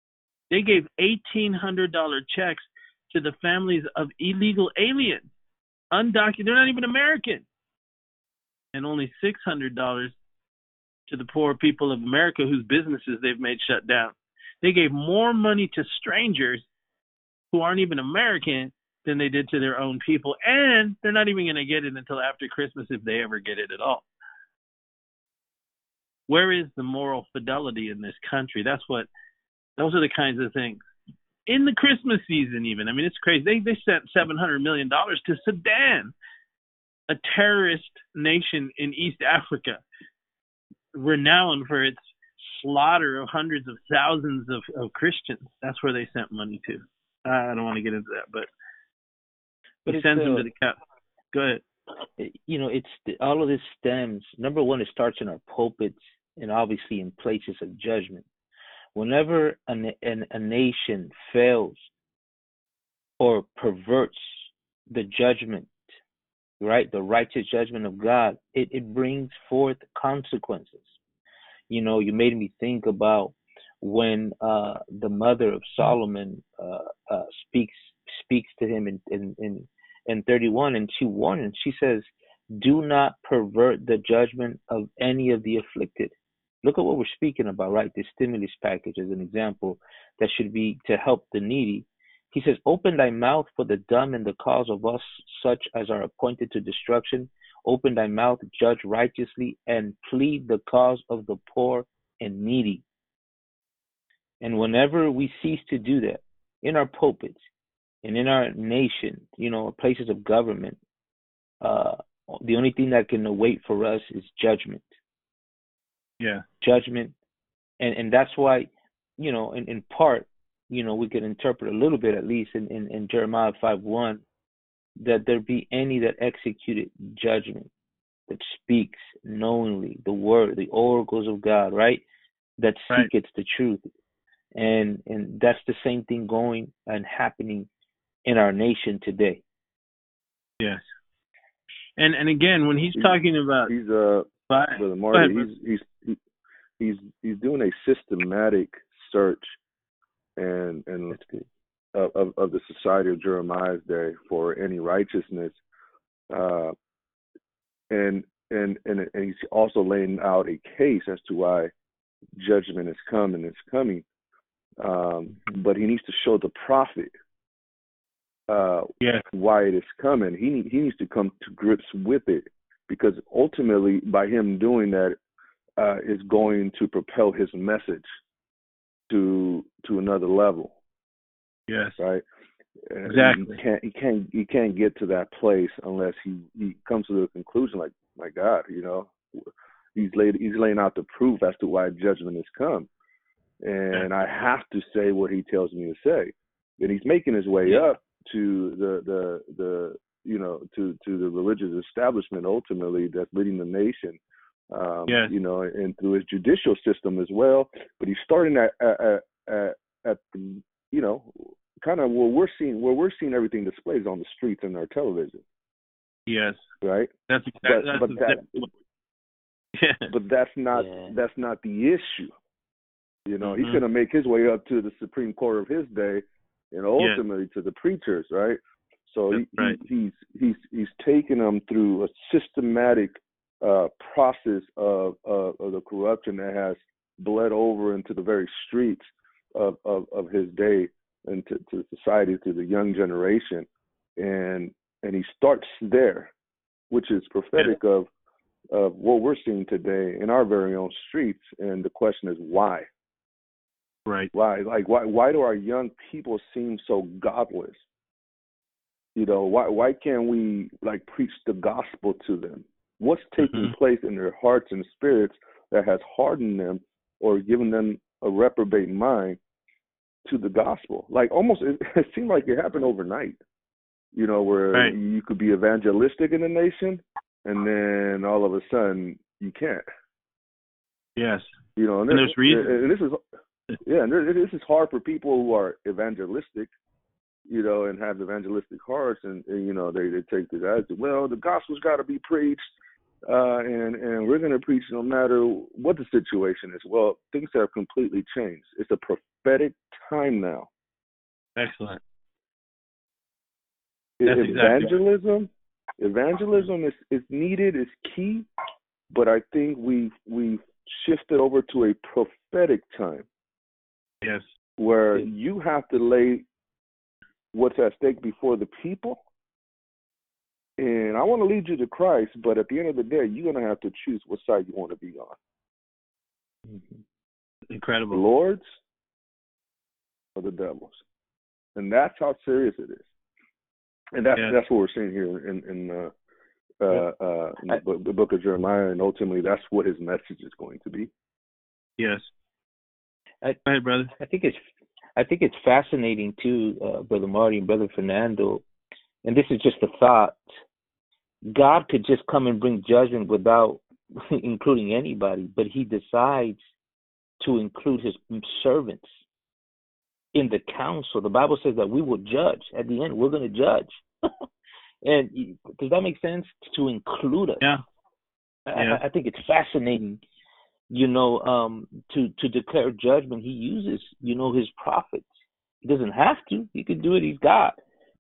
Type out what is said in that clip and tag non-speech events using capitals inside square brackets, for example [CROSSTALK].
They gave $1,800 checks to the families of illegal aliens, undocumented, they're not even American, and only $600 to the poor people of America whose businesses they've made shut down. They gave more money to strangers who aren't even American than they did to their own people, and they're not even going to get it until after Christmas if they ever get it at all where is the moral fidelity in this country? That's what those are the kinds of things. In the Christmas season even. I mean it's crazy. They they sent seven hundred million dollars to Sudan, a terrorist nation in East Africa, renowned for its slaughter of hundreds of thousands of, of Christians. That's where they sent money to. I don't want to get into that, but he sends them uh, to the cap. Go ahead you know, it's all of this stems. Number one, it starts in our pulpits and obviously in places of judgment. Whenever an, an, a nation fails or perverts the judgment, right, the righteous judgment of God, it, it brings forth consequences. You know, you made me think about when uh, the mother of Solomon uh, uh, speaks speaks to him in, in, in and 31 and she warns she says do not pervert the judgment of any of the afflicted. Look at what we're speaking about right? This stimulus package as an example that should be to help the needy he says open thy mouth for the dumb and the cause of us such as are appointed to destruction open thy mouth judge righteously and plead the cause of the poor and needy and whenever we cease to do that in our pulpits and in our nation, you know, places of government, uh, the only thing that can await for us is judgment. Yeah. Judgment. And and that's why, you know, in, in part, you know, we can interpret a little bit at least in, in, in Jeremiah five one, that there be any that executed judgment, that speaks knowingly the word, the oracles of God, right? That seeketh right. the truth. And and that's the same thing going and happening in our nation today. Yes. And and again, when he's talking about he's uh brother Marty, he's he's he's he's doing a systematic search and and of, of, of the society of Jeremiah's day for any righteousness, uh, and and and and he's also laying out a case as to why judgment is coming. It's coming, um, but he needs to show the prophet uh, yeah. why it is coming. He he needs to come to grips with it because ultimately, by him doing that, uh, is going to propel his message to to another level. Yes. Right. Exactly. He can't he can't he can't get to that place unless he he comes to the conclusion like my God, you know, he's laid he's laying out the proof as to why judgment has come, and yeah. I have to say what he tells me to say. And he's making his way yeah. up to the the the you know to to the religious establishment ultimately that's leading the nation um yes. you know and through his judicial system as well but he's starting at at at, at the you know kind of where we're seeing where we're seeing everything displayed on the streets and our television yes right that's but, that's but exactly that, [LAUGHS] but that's not Yeah. that's not the issue you know he's Mhm. going to make his way up to the supreme court of his day and ultimately to the preachers, right? So he, right. he, he's he's he's taking them through a systematic uh, process of, of of the corruption that has bled over into the very streets of of, of his day and to, to society, to the young generation, and and he starts there, which is prophetic of of what we're seeing today in our very own streets. And the question is why? Right. Why? Like why why do our young people seem so godless? You know, why why can't we like preach the gospel to them? What's taking Mhm. place in their hearts and spirits that has hardened them or given them a reprobate mind to the gospel? Like almost it, [LAUGHS] it seemed like it happened overnight. You know, where Right. you could be evangelistic in the nation and then all of a sudden you can't. Yes. You know, and, And this- there's reasons. And this is, yeah, and there- this is hard for people who are evangelistic, you know, and have evangelistic hearts, and, and you know, they they take this as Well, the gospel's got to be preached, uh, and and we're going to preach no matter what the situation is. Well, things have completely changed. It's a prophetic time now. Excellent. That's exactly right. evangelism, evangelism is is needed, is key, but I think we we shifted over to a prophetic time Yes. where you have to lay what's at stake before the people. And I want to lead you to Christ, but at the end of the day, you're going to have to choose what side you want to be on the Incredible. Lord's or the devil's. And that's how serious it is. And that's Yeah. that's what we're seeing here in in uh, uh, uh, in the, book, the book of Jeremiah, and ultimately that's what his message is going to be. Yes. I- Go ahead, brother. I think it's I think it's fascinating too, uh, brother Marty and brother Fernando. And this is just a thought. God could just come and bring judgment without [LAUGHS] including anybody, but He decides to include His servants in the council. The Bible says that we will judge. At the end, we're going to judge. [LAUGHS] and does that make sense? To include us. Yeah. I, Yeah. I- I think it's fascinating, you know, um, to to declare judgment. He uses, you know, his prophets. He doesn't have to. He can do it. He's God,